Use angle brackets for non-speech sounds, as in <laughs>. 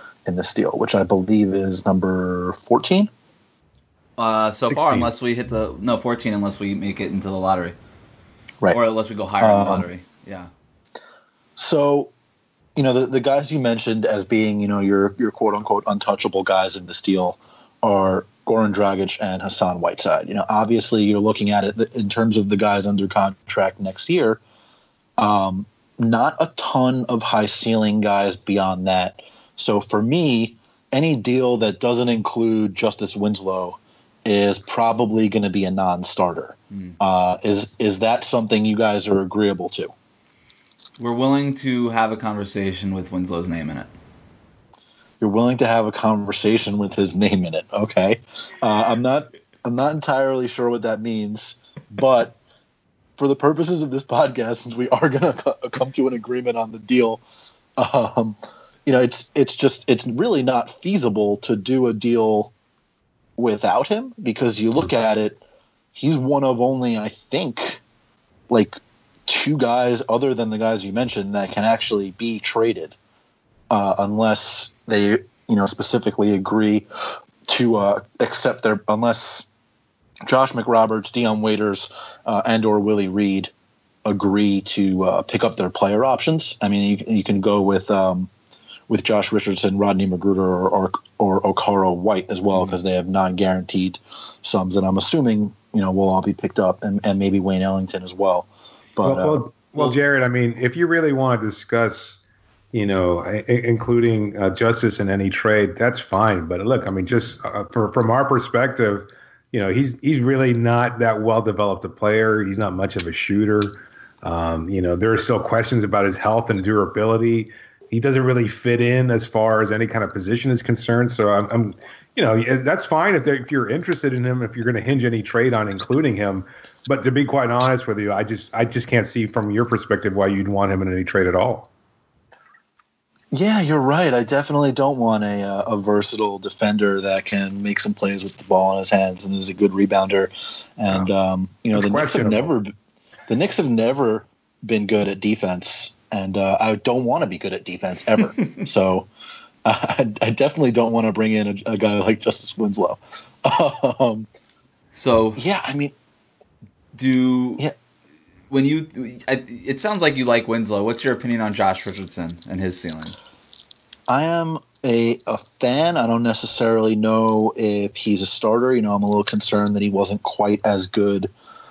in this deal which i believe is number 14 uh, so 16. far unless we hit the no 14 unless we make it into the lottery. Right. Or unless we go higher um, in the um, lottery yeah. so you know the, the guys you mentioned as being you know your your quote unquote untouchable guys in this deal are Goran Dragic and Hassan Whiteside. You know, obviously you're looking at it in terms of the guys under contract next year. Um, not a ton of high ceiling guys beyond that. So for me, any deal that doesn't include Justice Winslow is probably going to be a non-starter. Mm. Uh, is is that something you guys are agreeable to? We're willing to have a conversation with Winslow's name in it you're willing to have a conversation with his name in it. Okay, uh, I'm not I'm not entirely sure what that means, but for the purposes of this podcast, since we are going to come to an agreement on the deal, um, you know, it's it's just it's really not feasible to do a deal without him because you look at it, he's one of only I think like two guys other than the guys you mentioned that can actually be traded uh, unless they you know specifically agree to uh, accept their unless Josh McRoberts, Dion Waiters, uh, and or Willie Reed agree to uh, pick up their player options. I mean, you, you can go with um, with Josh Richardson, Rodney McGruder, or or, or Okaro White as well because mm-hmm. they have non-guaranteed sums, and I'm assuming you know will all be picked up, and, and maybe Wayne Ellington as well. But well, well, uh, well, Jared, I mean, if you really want to discuss you know, including uh, justice in any trade, that's fine. But look, I mean, just uh, for, from our perspective, you know, he's he's really not that well developed a player. He's not much of a shooter. Um, you know, there are still questions about his health and durability. He doesn't really fit in as far as any kind of position is concerned. So I'm, I'm you know, that's fine if, if you're interested in him. If you're going to hinge any trade on including him, but to be quite honest with you, I just I just can't see from your perspective why you'd want him in any trade at all. Yeah, you're right. I definitely don't want a uh, a versatile defender that can make some plays with the ball in his hands and is a good rebounder. And um, you know, the Knicks have never the Knicks have never been good at defense, and uh, I don't want to be good at defense ever. <laughs> so, <laughs> I, I definitely don't want to bring in a, a guy like Justice Winslow. <laughs> um, So yeah, I mean, do Yeah. When you I- it sounds like you like Winslow. What's your opinion on Josh Richardson and his ceiling? I am a, a fan. I don't necessarily know if he's a starter. You know, I'm a little concerned that he wasn't quite as good